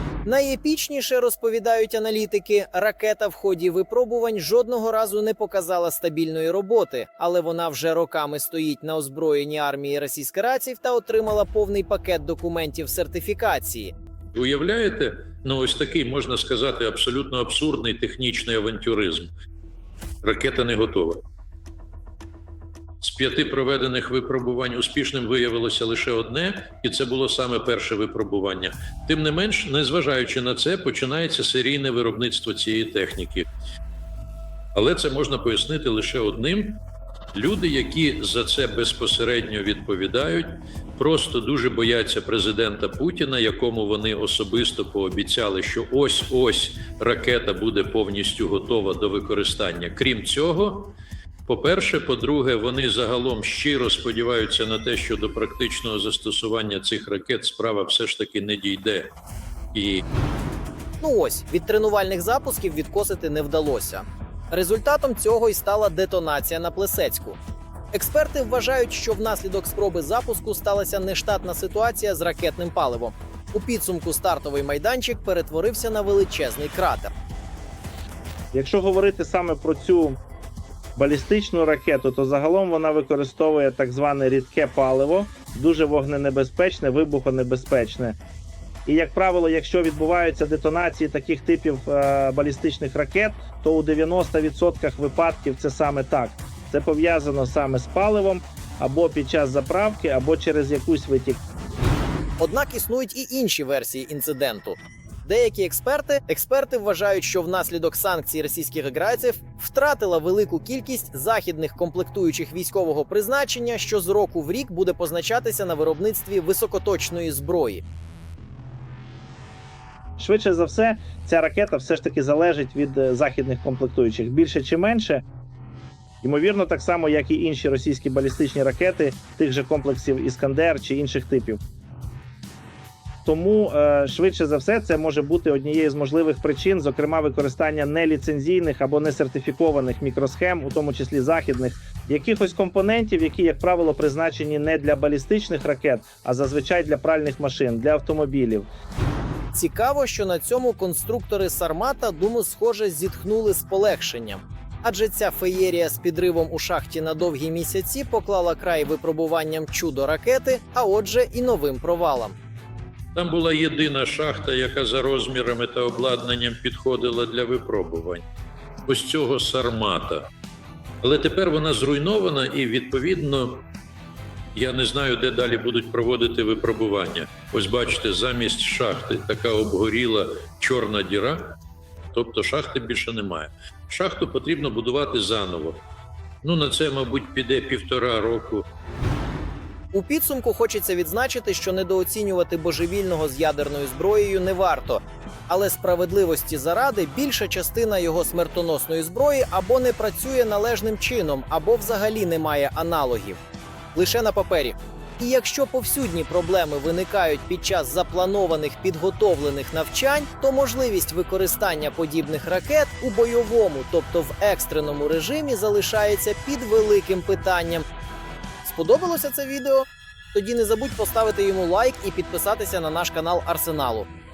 Найепічніше розповідають аналітики, ракета в ході випробувань жодного разу не показала стабільної роботи, але вона вже роками стоїть на озброєнні армії російськараців та отримала повний пакет документів сертифікації. Уявляєте, ну ось такий можна сказати абсолютно абсурдний технічний авантюризм. Ракета не готова. З п'яти проведених випробувань успішним виявилося лише одне, і це було саме перше випробування. Тим не менш, незважаючи на це, починається серійне виробництво цієї техніки. Але це можна пояснити лише одним: люди, які за це безпосередньо відповідають, просто дуже бояться президента Путіна, якому вони особисто пообіцяли, що ось ось ракета буде повністю готова до використання. Крім цього, по-перше, по-друге, вони загалом щиро сподіваються на те, що до практичного застосування цих ракет справа все ж таки не дійде. І Ну ось від тренувальних запусків відкосити не вдалося. Результатом цього й стала детонація на Плесецьку. Експерти вважають, що внаслідок спроби запуску сталася нештатна ситуація з ракетним паливом. У підсумку стартовий майданчик перетворився на величезний кратер. Якщо говорити саме про цю балістичну ракету, то загалом вона використовує так зване рідке паливо, дуже вогненебезпечне, вибухонебезпечне. І, як правило, якщо відбуваються детонації таких типів е, балістичних ракет, то у 90% випадків це саме так. Це пов'язано саме з паливом або під час заправки, або через якусь витік. Однак існують і інші версії інциденту. Деякі експерти експерти вважають, що внаслідок санкцій російських аграрців втратила велику кількість західних комплектуючих військового призначення, що з року в рік буде позначатися на виробництві високоточної зброї. Швидше за все, ця ракета все ж таки залежить від е, західних комплектуючих більше чи менше. Ймовірно, так само, як і інші російські балістичні ракети тих же комплексів Іскандер чи інших типів. Тому е, швидше за все це може бути однією з можливих причин, зокрема використання неліцензійних або несертифікованих мікросхем, у тому числі західних, якихось компонентів, які, як правило, призначені не для балістичних ракет, а зазвичай для пральних машин, для автомобілів. Цікаво, що на цьому конструктори Сармата, думаю, схоже, зітхнули з полегшенням. Адже ця феєрія з підривом у шахті на довгі місяці поклала край випробуванням чудо ракети, а отже, і новим провалам. Там була єдина шахта, яка за розмірами та обладнанням підходила для випробувань. Ось цього сармата. Але тепер вона зруйнована і, відповідно, я не знаю, де далі будуть проводити випробування. Ось бачите, замість шахти така обгоріла чорна діра, тобто шахти більше немає. Шахту потрібно будувати заново. Ну, на це, мабуть, піде півтора року. У підсумку хочеться відзначити, що недооцінювати божевільного з ядерною зброєю не варто. Але справедливості заради більша частина його смертоносної зброї або не працює належним чином, або взагалі не має аналогів. Лише на папері. І якщо повсюдні проблеми виникають під час запланованих підготовлених навчань, то можливість використання подібних ракет у бойовому, тобто в екстреному режимі, залишається під великим питанням. Сподобалося це відео? Тоді не забудь поставити йому лайк і підписатися на наш канал Арсеналу.